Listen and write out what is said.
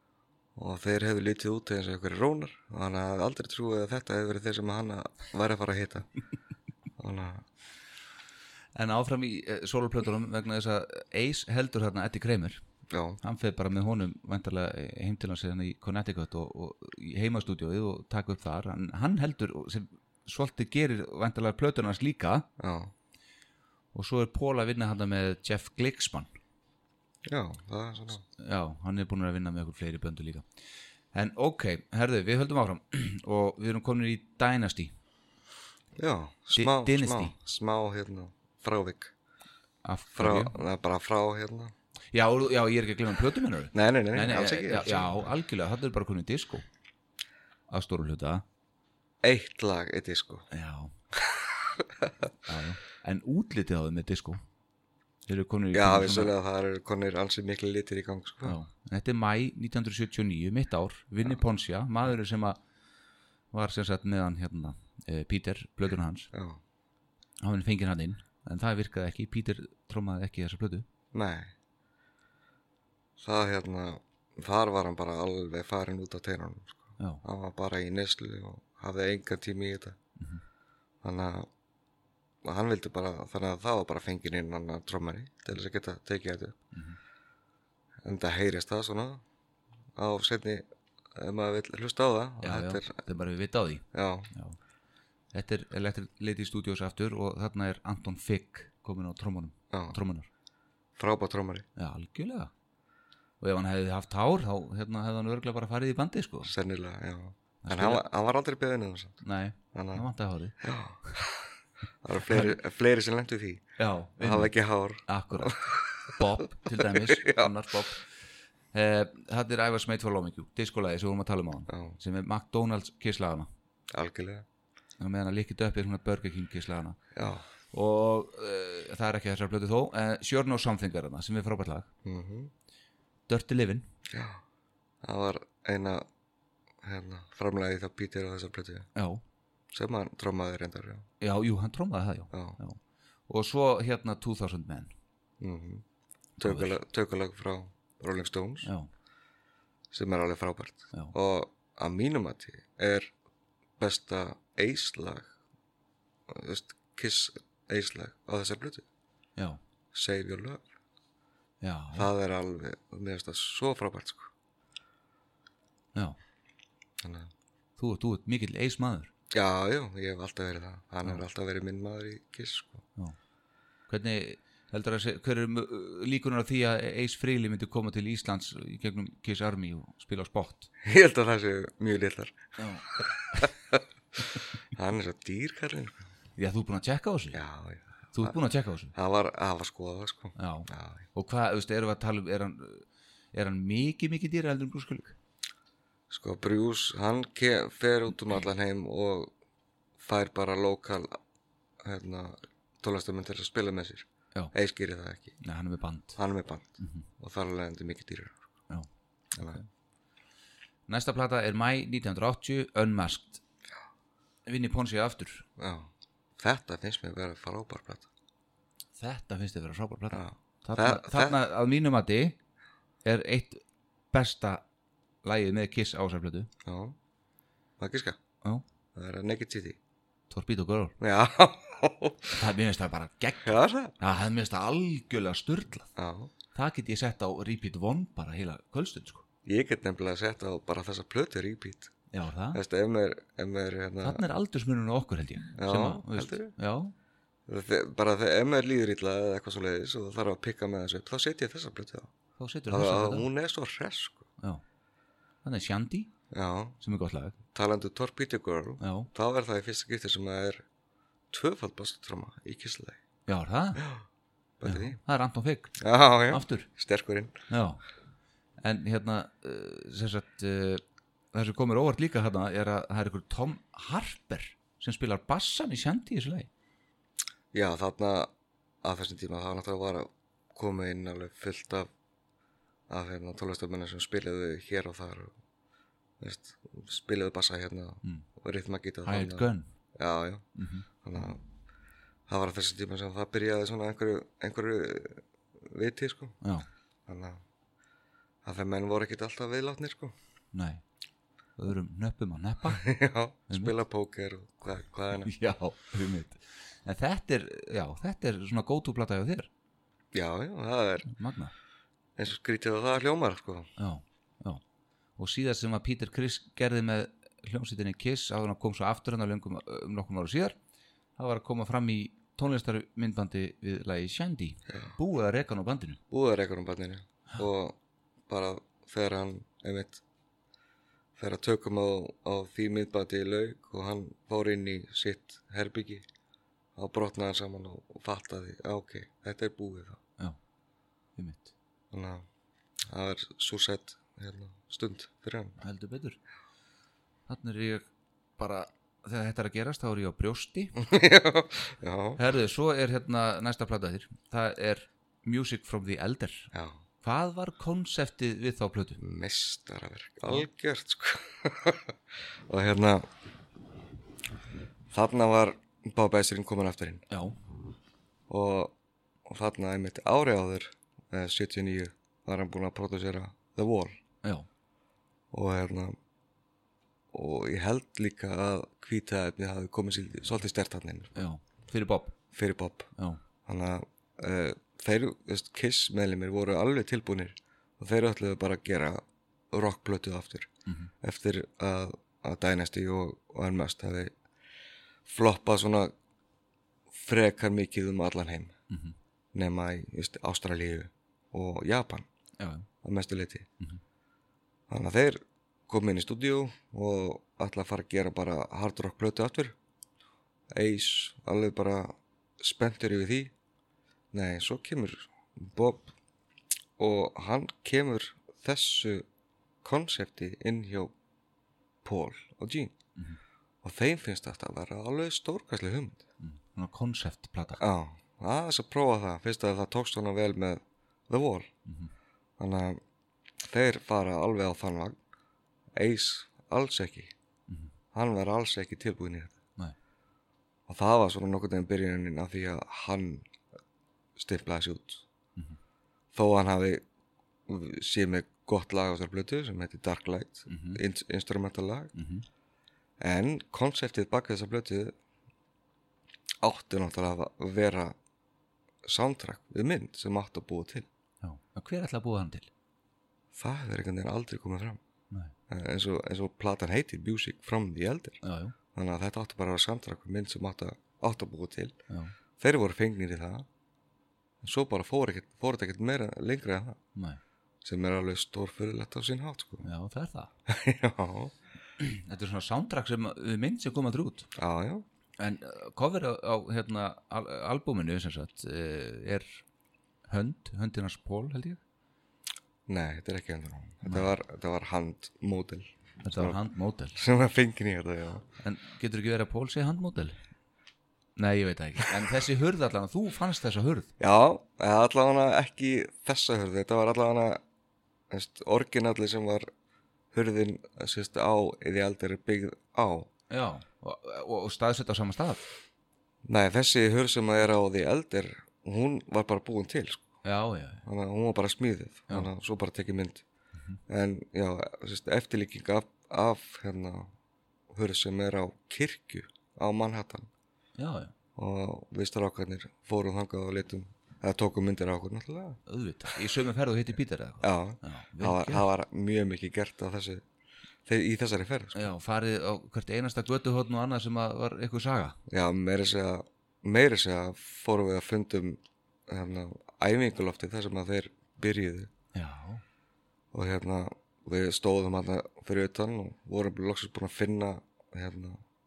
og þeir hefðu litið út eins og einhverju rónar og hann hefði aldrei trúið að þetta hefði verið þeir sem hann væri að fara að hitta þannig að en áfram í eh, soloplötunum vegna þess að Ace heldur þarna Eddie Kramer já, hann fer bara með honum væntarlega heim til hans hérna í Connecticut og, og í heimastúdíóið og taka upp þar en hann heldur og sem svolítið gerir væntarlega plötunum hans líka já, og svo er Paul að vinna hann með Jeff Glicksmann já það er svona Já, hann er búin að vinna með okkur fleiri böndu líka En ok, herðu, við höldum áfram og við erum komin í Dynasty já, smá, smá, Dynasty. smá hérna, frávik af frá, hverju? okay. bara frá hérna já, og- já, ég er ekki að glemma plötum hennar Nei, nei, nei, alls ekki eh, já, alls já, ekki. algjörlega, þetta er bara komin í disco að stóru hluta Eitt sko. lag er disco Já, já, já. En útlitið á þeim með disco Þeir eru komin í Já, svona- vissulega það eru konir alls miklu litir í gang sko. Já, þetta er mæ 1979, mitt ár, Vinni Poncia, maðurinn sem að var sem sagt með hann hérna, eh, Peter, blöðun hans Já, hann var fengið hann inn en það virkaði ekki, Peter trómaði ekki þessa plötu nei Það hérna Þar var hann bara alveg farin út á teinunum sko. já, Hann var bara í neslu og hafði engan tími í þetta Mhm. Þannig að og hann vildi bara, þannig að það var bara fengin inn hann að trommari til þess að geta tekið þetta mm Mhm. en það heyrist það svona á setni, ef maður vill hlusta á það já, þetta já, er, þetta er bara við vita á því já, já. Þetta er Electric Lady Studios aftur og þarna er Anton Figg komin á trómunum, já, trómunar frábært trómari Já, algjörlega Og ef hann hefði haft hár, þá hérna, hefði hann örglega bara farið í bandi, sko sennilega, já Hann en hann, var- hann var aldrei beðin eða samt Nei, þannig hann að vantaði hárið já. það eru fleiri, fleiri sem lentu því Já, það var ekki hár Akkurat, Bob til dæmis annars Bob eh, Þetta er Ævar Smeit for Lómingjú, diskolaði sem við vorum að tala um á hann já, sem er McDonalds kisslagana algjörlega og meðan að líkið upp er svona Burger King kisslagana já, og eh, það er ekki þessar blötu þó eh, Sjörn og samþingarana sem er frábært lag mhm Dirty Livin, já, það var eina hérna, framlegið þá Peter á þessar plötu já, sem hann trómaði reyndar, já, já, jú, hann trómaði það, já já. og svo hérna 2000 menn Mm -hmm. Tökulag frá Rolling Stones já, sem er alveg frábært já, og að mínum að því er besta eislag kiss eislag á þessar blötu já, Save Your Love já, það er alveg, mér finnst það svo frábært sko. já. þannig að Þú, ert- þú ert mikill eis maður já, já, ég hef alltaf verið það hann hefur alltaf verið minn maður í kiss sko. já. Hvernig heldur að segja, hver er uh, líkunar á því að eis Freely myndi koma til Íslands í gegnum Kiss Army og spila á spott ég held að það sé mjög litlar já. hann er svo dýrkallin sko. já, þú ert búin að tjekka á þessu já, já, þú ert búin að tjekka á þessu það var, það var skoða sko. já. já, já. og hvað, þú veist, erum við að tala um er hann, er hann mikið, mikið dýra heldur en brúskulik sko Brjús, hann ke- fer út um allan heim og fær bara lokal hérna, tólestamun til að spila með sér Já. eiskýri það ekki, Nei, hann er með band hann er með band og þar alveg endur mikið dýrar já. okay. Næsta plata er mæ 1980 Unmasked Vinni Ponsi aftur já, þetta finnst mér að vera frábær plata Þetta finnst þið að vera frábær plata já, Þarna, Það- þarna að mínum mati er eitt besta lagið með Kiss á þessar plötu já maður gíska, Já, það er að nekið títi Torpedo Girl já, Það er mér finnst það bara gegn já er það Það er mér finnst það algjörlega sturlað já, Það get ég sett á repeat one bara heila kvöldstund sko ég get nefnilega að setja á bara þessa plötu repeat Já, er það Þessi, ef mér, ef mér hérna, Þannig er aldursmunun á okkur held ég Já, sem að, þú veist, heldurðu? Já, Þe- bara þegar ef maður líður illa eða eitthvað svo leiðis og það þarf að pikka með þessu upp, þá setja ég þessa plötu á þá setur það þess að að þetta hún er svo hress sko. Já Þannig er Shandy já, sem er gott lag talandi um Torpedo Girl Já, þá er það í fyrsta gifti sem það er tvöfald bassatróma í kisslegi já er það bæti því Það er Anton Figg, já, já, aftur sterkurinn Já, en hérna uh, sem sagt uh, það sem komur óvart líka hérna er að það er ykkur Tom Harper sem spilar bassan í Shandy í þessu lagi já, þarna að þessum tíma þá náttúrulega var að koma inn alveg fullt af af hérna tólestamennir sem spilaðu hér og þar og, veist, spilaðu bassa hérna Mm. og rithma geta Hired Gun já, já, mm þannig að það var á þessum tíma sem það byrjaði svona einhverju, einhverju viti sko Já, þannig að- að þeir menn voru ekkert alltaf viðlátnir sko nei öðrum nöppum að neppa já, spila póker og hvað, hvað er Já, um mitt En þetta er, já, þetta er svona góttúplata hjá þér, já, já, það er Magna eins og skrítið að það hljómar sko Já, já Og síðast sem að Peter Criss gerði með hljómsveitinni Kiss áður en hann kom svo aftur hann að löngum um nokkrum ára síðar það var að koma fram í tónlistarmyndbandi við lagi Shandy búið að reka hann á bandinu búðar eitthvað um barninu og bara þegar hann einmitt þegar að tökum á, á því myndbati í laug og hann fór inn í sitt herbyggi þá brotnaði hann saman og, og fattaði "Ah, ok, þetta er búið þá Já, við mitt þannig að það er súsett hérna, stund fyrir hann heldur betur þannig er ég bara þegar þetta er að gerast þá er ég á brjósti já, Herðu, svo er hérna næsta plata þér það er Music from the Elder já, Hvað var konseptið við þá plötu? mestaraverk algjört sko og hérna þarna var Bob Esrin komin aftur inn Já, og, og þarna einmitt ári áður eh, 79 var hann búin að producera The Wall já, og hérna og ég held líka að hvíta efni hafi komið sér svolítið stert hann inn já, fyrir Bob fyrir Bob Já, þannig að uh, þeir, þú veist, Kiss meðlumir voru alveg tilbúinir og þeir ætluðu bara að gera rockblötu aftur Mhm. eftir að, að Dynasty og, og Unmasked hafi floppað svona frekar mikið um allan heim nema í just, Ástralíu og Japan já, að mestu leiti Mhm. þannig að þeir komu inn í stúdíu og ætla að fara að gera bara hard rock plötu aftur Ace alveg bara spenntur yfir því nei, svo kemur Bob og hann kemur þessu konsepti inn hjá Paul og Gene Mhm. og þeim finnst þetta að vera alveg stórkastlega hugmynd mm. svona konceptplata Já, aðeins að prófa það fyrst að það tókst hana vel með The Wall Mhm. þannig að þeir fara alveg á þann vagn Ace alls ekki Mhm. hann var alls ekki tilbúin í þetta Nei. og það var svona nokkuð veginn byrjunin af því að hann stiflaði sér út Mhm. þó að hann hafi séð með gott lag á þessar blötu sem heitir Dark Light mm Mhm. instrumental lag Mhm. en konseptið baka þessa blötu átti náttúrulega að vera soundtrack við mynd sem átti að búa til já, og hver ætla að búa hann til? það hefur einhvern veginn aldrei komið fram Nei. Eh, eins og, eins og platan heitir Music from the Elder já, já, þannig að þetta átti bara að vera soundtrack við mynd sem átti, að- átti að búa til já, þeir voru fengnir í það en svo bara fór ekkert, fór þetta ekkert meira lengra en það Nei. sem er alveg stórfyrirlegt á sín hátt sko. já, það er það já, þetta er svona soundtrack sem við mynd sem koma þrjú út já, já en uh, cover á, á hérna, al albúminu sem sagt eh, er hönd, höndinars pól held ég nei, þetta er ekki endur þetta var, þetta var handmódel þetta var handmódel sem var fengin í þetta, já en getur ekki verið að pól sé handmódel? nei, ég veit það ekki en þessi hurð allan, þú fannst þessa hurð Já, eða allavega ekki þessa hurð, þetta var allavega orginalli sem var hurðin sérst á eða aldrei byggð á. já, og, og, og staðsett á sama stað Nei, þessi hurð sem er á því eldir, hún var bara búin til, sko. já, já, já, þannig að hún var bara smíðið, þannig að svo bara tekið mynd. Mhm. En já, sérst, eftirlíking af, af hérna, hurð sem er á kirkju á Manhattan já, já og við strákarnir fórum þangað og litum, eða tókum myndir á okkur náttúrulega. auðvitað, í sömu ferð og hitti Pítur eða eitthvað Já, já, það vel var, gert. það var mjög mikið gert á þessu, þe- í þessari ferð sko. já, farið á hvert einasta götuhotn og annað sem að var eitthvað saga já, meiri segja meiri segja fórum við að fundum hérna, æfingulofti þar sem að þeir byrjuðu já, og hérna við stóðum hérna fyrir utan og vorum loksins búin að finna hérna